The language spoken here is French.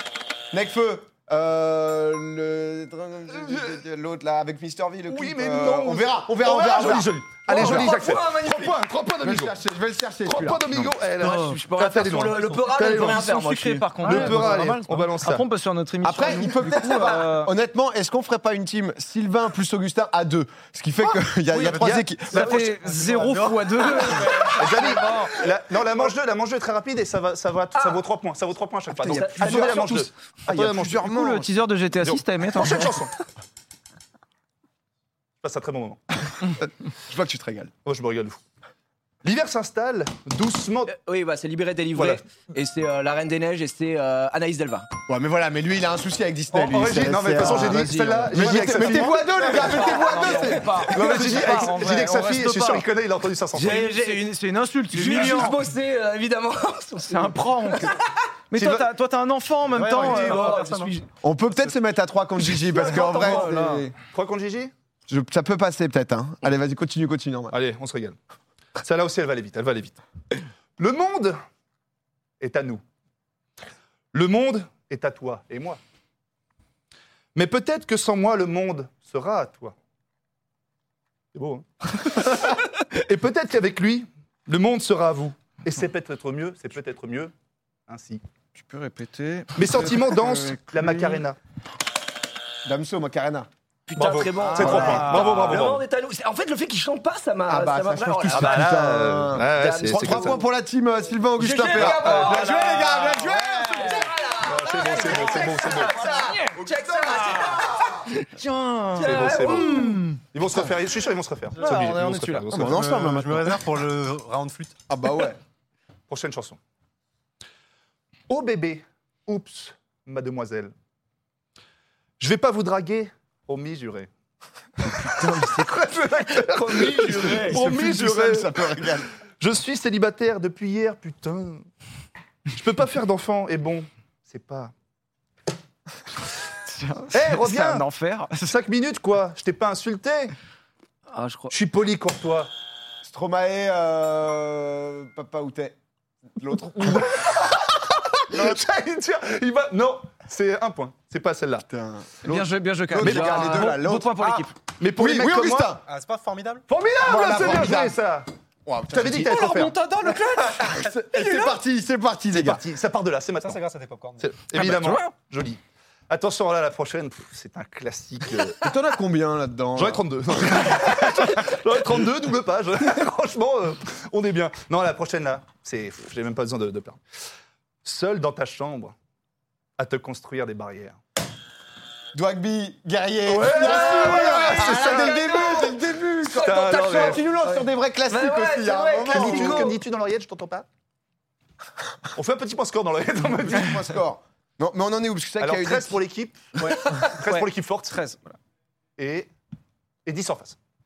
Necfeu. Euh, le- L'autre là, avec Mister V, le Oui, clip, mais euh, non, on verra, on verra, on verra. on verra. Joli, joli. Allez, Oh, joli, trois j'accepte. points, magnifique. 3 points, 3 points, Je vais le Domingo. chercher, je vais le chercher. 3 celui-là. points, Domingo. Eh, la vache. Non, je peux rien faire sur le, le Peura, T'as je les peux rien Ils sont faire. Moi, je sucrés, suis- par contre. Le Ouais, Peura, pas allez, mal, ça. on balance ça. Après, on peut se faire notre émission. Après, nous. il peut peut-être Du coup, savoir. euh, Honnêtement, est-ce qu'on ferait pas une team Sylvain plus Augustin à deux Ce qui fait qu'il y a, il y a oui, trois bien. équipes. Ça fait 0 x 2. Les amis, la- non, la manche 2, la manche 2 est très rapide et ça, va, ça, va, ça vaut 3 points. Ça vaut 3 points à chaque fois. putain, Donc, il y a attendez plusieurs la manche 2. surtout. Ah, il y Attendez a la manche 2. plusieurs Cool, le manches. teaser de GTA 6, t'as aimé toi Prochaine chanson. Je passe un très bon moment. Je vois que tu te régales. Oh, je me regarde le fou. L'hiver s'installe doucement. Euh, Oui, bah, c'est Libéré, Délivré. Voilà. Et c'est euh, La Reine des Neiges et c'est euh, Anaïs Delva. Ouais, mais voilà, mais lui, il a un souci avec En- Disney. en lui, régie, c'est- non, mais de c'est toute façon, un- j'ai dit celle-là. j'ai dit avec Mettez- sa fille. Mettez-vous à deux, les gars, mettez-vous à deux. Non, mais c'est- Ah, on part. Non, mais j'ai Reste dit avec- pas, en j'ai dit vrai, avec sa on fille, reste je suis pas. sûr qu'il connaît, il a entendu 500 fois. J'ai- C'est une, c'est une insulte, c'est J'ai juste humiliant. bossé, euh, évidemment. C'est un prank. Mais toi, Sylvain- t'as- toi, t'as un enfant en même Ouais, temps. on dit, euh, bon, on va Oh, faire je ça, non suis- On peut peut-être se mettre à trois contre Gigi, parce qu'en vrai, Oh là. c'est- Trois contre Gigi je- ça peut passer peut-être. hein. Allez, vas-y, continue, continue. Norman. Allez, on se régale. Celle-là aussi, elle va aller vite. Elle va aller vite. Le monde est à nous. Le monde est à toi et moi. Mais peut-être que sans moi, le monde sera à toi. C'est beau, hein Et peut-être qu'avec lui, le monde sera à vous. Et c'est peut-être mieux, c'est peut-être mieux ainsi. Tu peux répéter. Mes sentiments dansent Avec la lui. Macarena. Damso, Macarena. Putain, Bravo. très bon. C'est trois Ouais. points. Bravo, bravo, Le bravo. monde est à nous. C'est- En fait, le fait qu'il chante pas, ça m'a. Ah bah, m'a ça change vraiment- tout. Ah bah, là, euh, ouais, ouais, c'est- Trois c'est trois comme ça. points pour la team euh, Sylvain Euh, Augustin GG, les gars, Perrin. bravo. Bien joué, les gars, bien joué. C'est bon, c'est bon, c'est bon, c'est bon. bah, Check ça, Tiens. C'est bon, c'est Oh, bon. Ils vont se refaire, je suis sûr, ils vont se refaire. C'est Voilà, obligé, on est- ils vont on se est refaire, dessus, ils vont se là. refaire. On est ensemble, Je me- maintenant. je me réserve pour le round flûte. Ah bah ouais. Prochaine chanson. Ô bébé, oups, mademoiselle. Je vais pas vous draguer, promis juré. Promis, juré. Promis, juré. Ça te régale. Je suis célibataire depuis hier, putain. Je peux pas faire d'enfant. Et bon, c'est pas. Eh, C'est un reviens enfer. 5 minutes, quoi. Je t'ai pas insulté. Ah, je crois. Je suis poli, courtois. Stromae, euh, Papa où t'es L'autre. J'allais dire, il va. Non, c'est un point. C'est pas celle-là. Putain. Bien joué, bien joué quand L'autre, même. regarde les deux là. Bon L'autre. point pour Ah, l'équipe. Mais pour Oui, les mecs oui, comme moi, Augustin. Ah, c'est pas formidable formidable, Voilà, c'est bien formidable. joué ça. Ouah, Je putain, t'avais j'ai dit dit- que t'allais trop faire. remontada, le club Et C'est parti, c'est parti, les C'est gars. parti, ça part de là, c'est Ça, maintenant. c'est grâce à tes Ah, bah, popcorn. C'est- Évidemment, vois. joli. Attention là, la prochaine, pff, c'est un classique. euh, Et T'en as combien là-dedans J'en ai là 32. J'en ai 32, double page. Franchement, euh, on est bien. Non, la prochaine, là, c'est. pff, J'ai même pas besoin de, de plaindre. Seul dans ta chambre, à te construire des barrières. Dwagby, guerrier. Ouais, Bien sûr, ouais, ouais, c'est c'est ça. ça dès le début, dès le début. Quand Putain, t'as non, le choix, mais- tu nous lances sur des vrais classiques ouais, aussi. c'est il y a un vrai, moment. classique. Nico. dis-tu dans l'oreillette Je t'entends pas On fait un petit point score dans l'oreillette. on me dit. Dis-moi score. Non, mais on en est où Parce que c'est vrai Alors, qu'il y a 13 une. pour l'équipe. 13 pour l'équipe forte. 13. voilà. Et, et 10 en face.